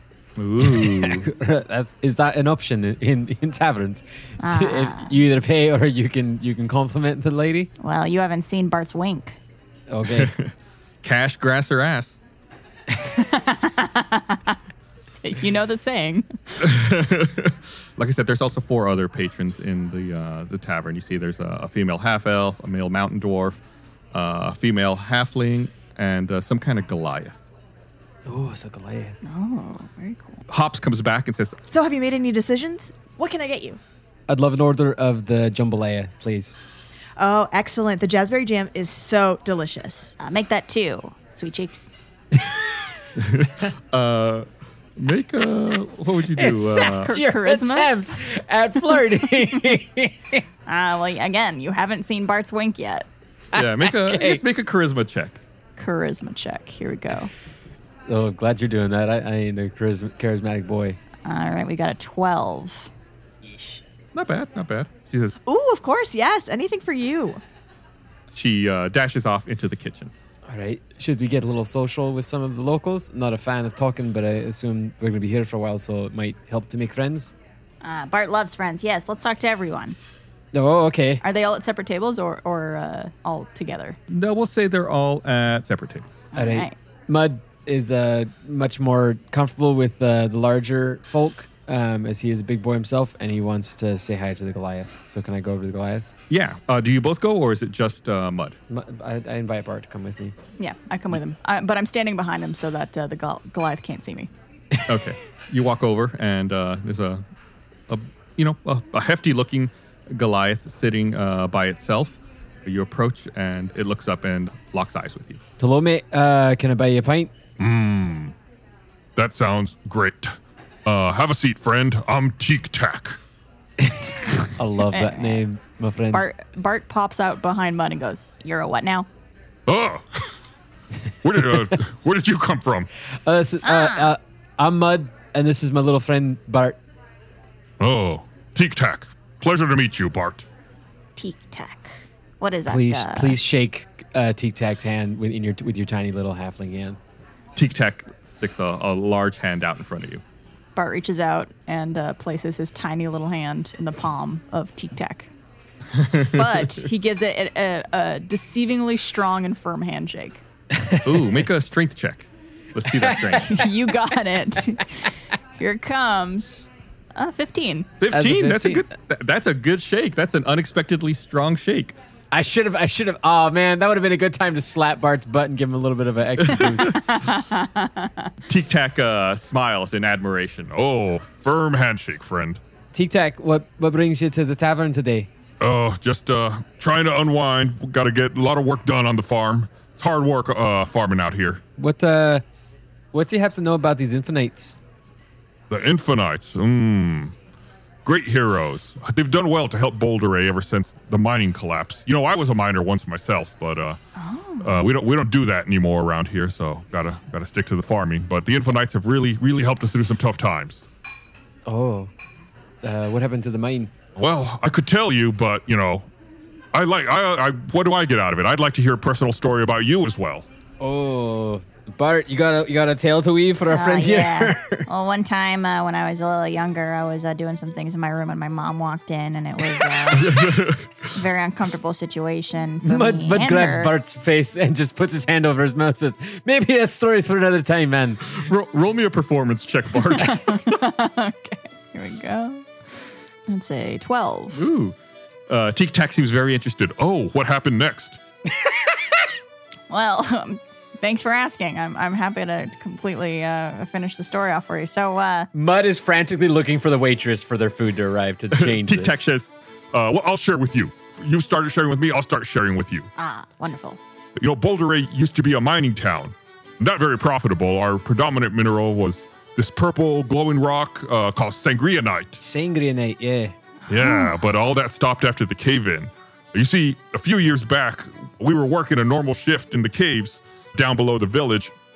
Ooh. That's is that an option in in, in taverns? you either pay or you can you can compliment the lady. Well, you haven't seen Bart's wink. Okay. Cash, grass, or ass. You know the saying. Like I said, there's also four other patrons in the uh, the tavern. You see, there's a, a female half elf, a male mountain dwarf, uh, a female halfling, and uh, some kind of Goliath. oh, so Goliath. Oh, very cool. Hops comes back and says, So, have you made any decisions? What can I get you? I'd love an order of the jambalaya, please. Oh, excellent. The Jazzberry Jam is so delicious. Uh, make that two, sweet cheeks. "Uh, "Make a what would you do? Uh, Char- charisma. at flirting. Uh, well, again, you haven't seen Bart's wink yet. yeah, make a just make a charisma check. Charisma check. Here we go. oh, glad you're doing that. I, I ain't a charism- charismatic boy. All right, we got a 12. Not bad, not bad. She She says, Ooh, of course, yes. Anything for you. she uh, dashes off into the kitchen. All right. Should we get a little social with some of the locals? Not a fan of talking, but I assume we're going to be here for a while, so it might help to make friends. Uh, Bart loves friends. Yes, let's talk to everyone. Oh, okay. Are they all at separate tables or, or uh, all together? No, we'll say they're all at separate tables. All right. right. Mud is uh, much more comfortable with uh, the larger folk, um, as he is a big boy himself, and he wants to say hi to the Goliath. So can I go over to the Goliath? Yeah. Uh, do you both go, or is it just uh, Mud? Mu- I, I invite Bart to come with me. Yeah, I come with him. I, but I'm standing behind him so that uh, the Gol- Goliath can't see me. okay. You walk over, and uh, there's a, a you know, a, a hefty-looking Goliath sitting uh, by itself. You approach, and it looks up and locks eyes with you. Hello, mate. Uh, can I buy you a pint? Mmm. That sounds great. Uh, have a seat, friend. I'm Teak Tack. I love that name, my friend. Bart Bart pops out behind Mud and goes, "You're a what now?" Oh, where did uh, where did you come from? Uh, this is- uh, uh, I'm Mud, and this is my little friend Bart. Oh, Teak Tack. Pleasure to meet you, Bart. Tic Tac. What is that? Please, uh, please shake uh, Tic Tac's hand with in your with your tiny little halfling hand. Tic Tac sticks a, a large hand out in front of you. Bart reaches out and uh, places his tiny little hand in the palm of Tic Tac. but he gives it a, a, a deceivingly strong and firm handshake. Ooh, make a strength check. Let's see that strength. you got it. Here it comes. Uh, 15. 15, That's a good. tha- That's a good shake. That's an unexpectedly strong shake. I should have. I should have. Oh man, that would have been a good time to slap Bart's butt and give him a little bit of an extra boost. Tic Tac uh, smiles in admiration. Oh, firm handshake, friend. Tic Tac, what what brings you to the tavern today? Oh, just uh, trying to unwind. Got to get a lot of work done on the farm. It's hard work uh, farming out here. What uh, what do you have to know about these infinites? The Infinites, mmm. Great heroes. They've done well to help Boulderay ever since the mining collapse. You know, I was a miner once myself, but uh, Oh. uh, we don't we don't do that anymore around here. So gotta gotta stick to the farming. But the Infinites have really really helped us through some tough times. Oh, uh, what happened to the mine? Well, I could tell you, but you know, I like I, I what do I get out of it? I'd like to hear a personal story about you as well. Oh, Bart, you got a you got a tail to weave for our Oh, friend here. Yeah. well, one time uh, when I was a little younger, I was uh, doing some things in my room, and my mom walked in, and it was uh, a very uncomfortable situation. For me Mud, Mud and grabs her. Bart's face and just puts his hand over his mouth and says, Maybe that story's for another time, man. Roll, roll me a performance check, Bart. Here we go. Let's say 12. Ooh. Uh, Tic Tac seems very interested. Oh, what happened next? Well, um, thanks for asking. I'm, I'm happy to completely uh, finish the story off for you. So, uh, Mud is frantically looking for the waitress for their food to arrive to change. Tic Tac this. says, uh, "Well, I'll share with you. You started sharing with me. I'll start sharing with you." ah, wonderful. You know, Boulderay used to be a mining town, not very profitable. Our predominant mineral was this purple glowing rock uh, called sangrianite. Sangrianite, yeah. Yeah, but all that stopped after the cave in. You see, a few years back, we were working a normal shift in the caves down below the village,